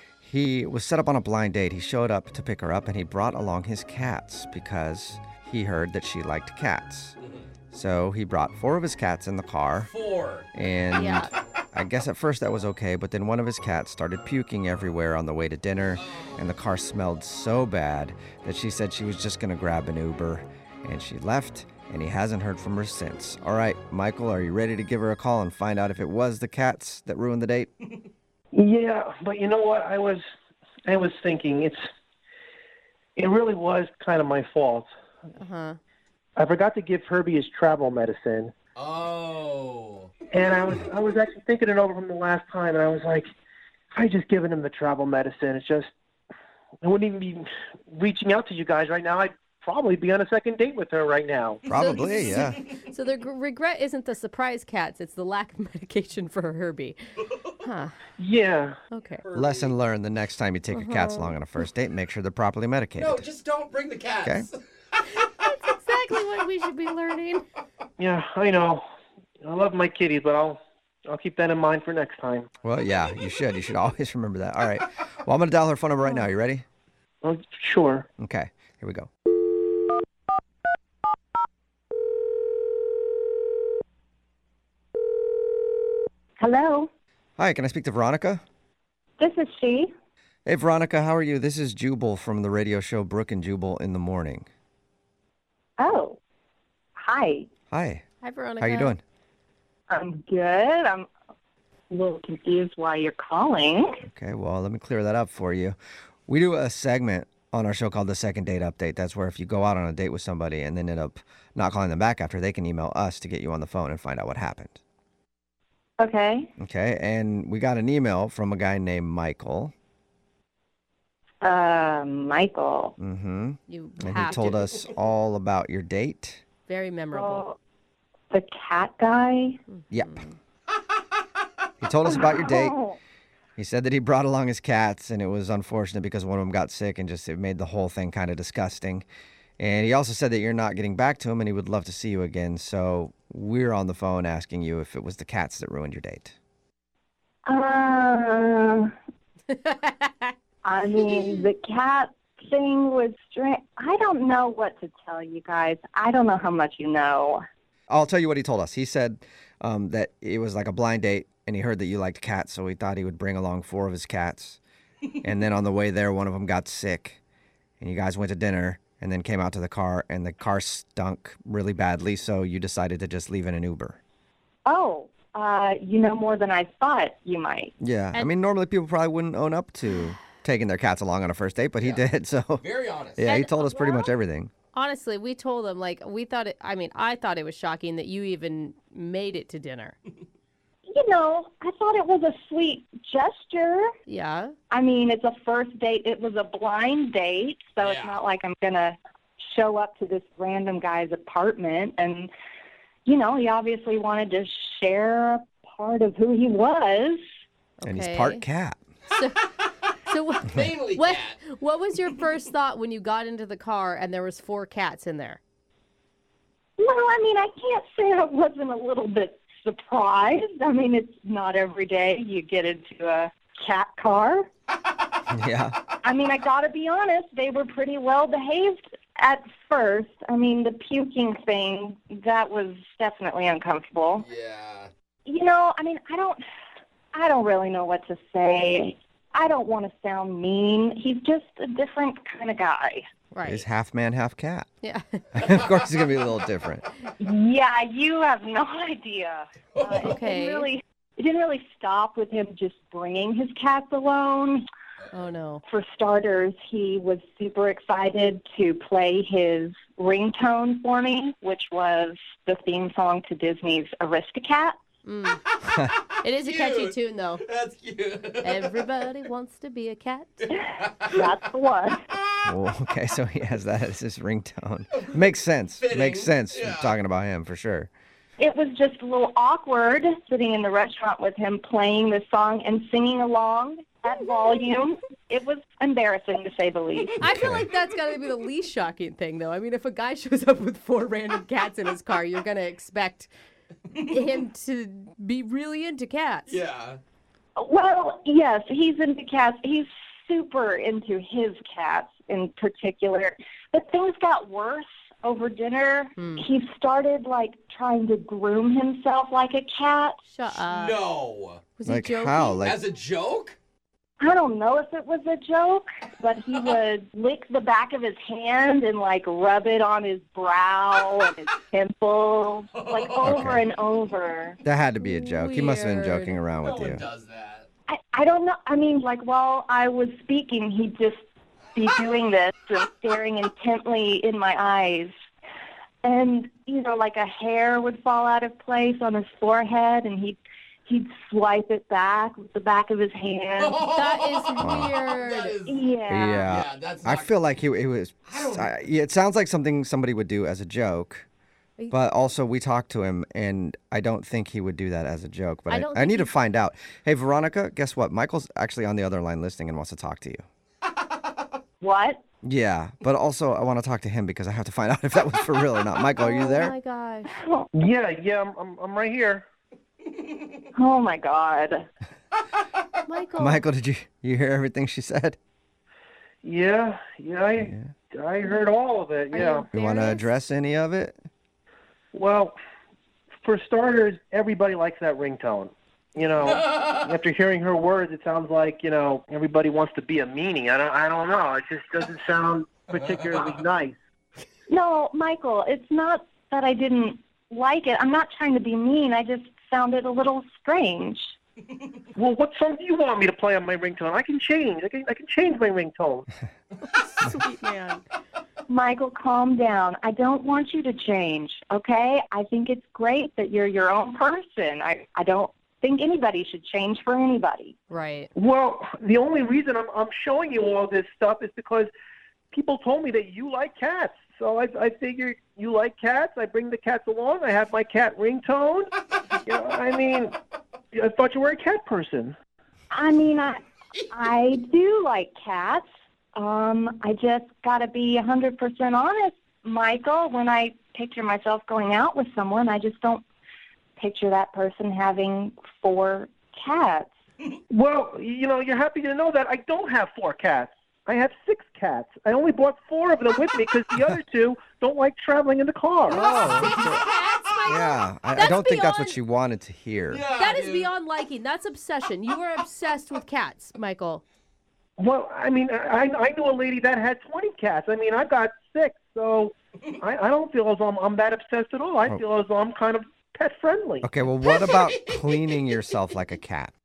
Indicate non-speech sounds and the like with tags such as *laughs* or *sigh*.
He was set up on a blind date. He showed up to pick her up and he brought along his cats because he heard that she liked cats. So he brought four of his cats in the car. Four. And Yeah. I guess at first that was okay, but then one of his cats started puking everywhere on the way to dinner, and the car smelled so bad that she said she was just going to grab an Uber. And she left, and he hasn't heard from her since. All right, Michael, are you ready to give her a call and find out if it was the cats that ruined the date? Yeah, but you know what? I was I was thinking it's it really was kind of my fault. Uh-huh. I forgot to give Herbie his travel medicine, Oh. and I was I was actually thinking it over from the last time, and I was like, if I just given him the travel medicine, it's just I wouldn't even be reaching out to you guys right now. I'd probably be on a second date with her right now. Probably, yeah. So the gr- regret isn't the surprise cats; it's the lack of *laughs* medication for Herbie. Huh. Yeah, Okay. *laughs* Lesson learned the next time you take your cats along on a first date, make sure they're properly medicated. No, just don't bring the cats. That's exactly what we should be learning. yeah, I know. I love my kitties, but I'll I'll keep that in mind for next time. Well, yeah, you should. You should always *laughs* remember that. All right. Well, I'm going to dial her phone number right now. You ready? Oh, sure. Okay, here we go. Hello, Hi, can I speak to Veronica? this is she. Hey, Veronica, how are you? This is Jubal from the radio show Brooke and Jubal in the Morning. Oh, hi. Hi, Hi, Veronica. how you doing? I'm good. I'm a little confused why you're calling. Okay, well, let me clear that up for you. We do a segment on our show called The Second Date Update. That's where if you go out on a date with somebody and then end up not calling them back after, they can email us to get you on the phone and find out what happened. Okay. Okay, and we got an email from a guy named Michael. Uh, Michael. Mm-hmm. You And have he told to. us all about your date. Very memorable. Oh, the cat guy. Yep. Mm. he told us about your date. Oh, He said that he brought along his cats, and it was unfortunate because one of them got sick and just it made the whole thing kind of disgusting. And he also said that you're not getting back to him and he would love to see you again. So we're on the phone asking you if it was the cats that ruined your date. Uh, Oh. I mean, the cat thing was strange. I don't know what to tell you guys. I don't know how much you know. I'll tell you what he told us. He said um, that it was like a blind date and he heard that you liked cats, so he thought he would bring along four of his cats. and then on the way there, one of them got sick and you guys went to dinner and then came out to the car and the car stunk really badly, so you decided to just leave in an Uber. Oh, uh, you know more than I thought you might. Yeah, I mean, normally people probably wouldn't own up to taking their cats along on a first date, but he did. *laughs* So Very honest. yeah, he And- told us pretty much everything. *laughs* Honestly, we told him like we thought it. I mean, I thought it was shocking that you even made it to dinner. You know, I thought it was a sweet gesture. Yeah. I mean, it's a first date. It was a blind date, so Yeah. it's not like I'm going to show up to this random guy's apartment. And, you know, he obviously wanted to share a part of who he was. And he's Okay. part *laughs* cat. *laughs* So what? *laughs* Mainly what, cat. what was your first thought when you got into the car and there was four cats in there? Well, I mean, I can't say I wasn't a little bit surprised. I mean, it's not every day you get into a cat car. yeah. I mean, I got to be honest, they were pretty well behaved at first, I mean, the puking thing, that was definitely uncomfortable. Yeah. You know, I mean, I don't I don't really know what to say. I don't want to sound mean. He's just a different kind of guy. He's Right. half man, half cat. *laughs* Yeah. *laughs* of course, he's gonna be a little different. Yeah, you have no *laughs* idea. Uh, It Okay. didn't really it didn't really stop with him just bringing his cats alone. Oh no. For starters, he was super excited to play his ringtone for me, which was the theme song to Disney's Aristocat. Mm. it is a catchy Cute. tune though. That's cute. Everybody wants to be a cat. That's the one. Oh, *laughs* okay, so he has that as his ringtone. Makes sense. Makes Fitting, sense. yeah. Talking about him for sure. It was just a little awkward sitting in the restaurant with him playing this song and singing along at volume. It was embarrassing to say the least. I feel like that's got to be the least shocking thing, though. I mean, if a guy *laughs* shows up with four random cats in his car, you're gonna expect him to be really into cats. yeah. Well, yes, he's into cats. He's super into his cats in particular. But things got worse over dinner. He started like trying to groom himself like a cat. Shut up. no. Was Like he joking? how? Like uh, As a joke? I don't know if it was a joke, but he would lick the back of his hand and like rub it on his brow and his temples, *laughs* like over Okay. and over. that had to be a joke. He must have been Weird. joking around No with one you. does that. I, I don't know. I mean, like while I was speaking, he'd just be doing this and staring intently in my eyes. And, you know, like a hair would fall out of place on his forehead and he'd, he'd swipe it back with the back of *laughs* his hand. That That is weird. is- Yeah. Yeah. yeah, that's I not- feel like he it was. I don't- I- yeah, it sounds like something somebody would do as a joke, Are you- but also we talked to him, and I don't think he would do that as a joke. But I I, don't I, think need to he- find out. Hey, Veronica, guess what? Michael's actually on the other line listening and wants to talk to you. What? Yeah, but also I want to talk to him because I have to find out if that was for real or not. Michael, are you *laughs* Oh there? my gosh. Yeah, yeah, I'm, I'm, I'm right here. Oh my God. Michael. Michael, did you you hear everything she said? Yeah, yeah, I, I heard all of it. are Yeah. You want to embarrassed? address any of it? Well, for starters, everybody likes that ringtone. You know, after hearing her words, it sounds like you know everybody wants to be a meanie. I don't, I don't know. It just doesn't sound particularly nice. No, Michael, it's not that I didn't like it. I'm not trying to be mean. I just found it a little strange. Well, what song do you want me to play on my ringtone? I can change. I can, I can change my ringtone. Sweet man. Michael, calm down. I don't want you to change, okay? I think it's great that you're your own person. I, I don't think anybody should change for anybody. Right. Well, the only reason I'm, I'm showing you all this stuff is because people told me that you like cats. So I, I figured you like cats. I bring the cats along. I have my cat ringtone. You know, I mean, I thought you were a cat person. I mean, I, I do like cats. Um, I just got to be a 100% honest, Michael. When I picture myself going out with someone, I just don't picture that person having four cats. Well, you know, you're happy to know that I don't have four cats. I have six cats. I only brought four of them with me because the other two don't like traveling in the car. Yeah, I, I Ah, That's don't think that's what beyond- she wanted to hear. Yeah, That is dude. beyond liking. That's obsession. You are obsessed with cats, Michael. Well, I mean, I I knew a lady that had 20 cats. I mean, I got six, so I, I don't feel as though I'm, I'm that obsessed at all. I feel as though I'm kind of pet friendly. Okay, well, what *laughs* about cleaning yourself like a cat?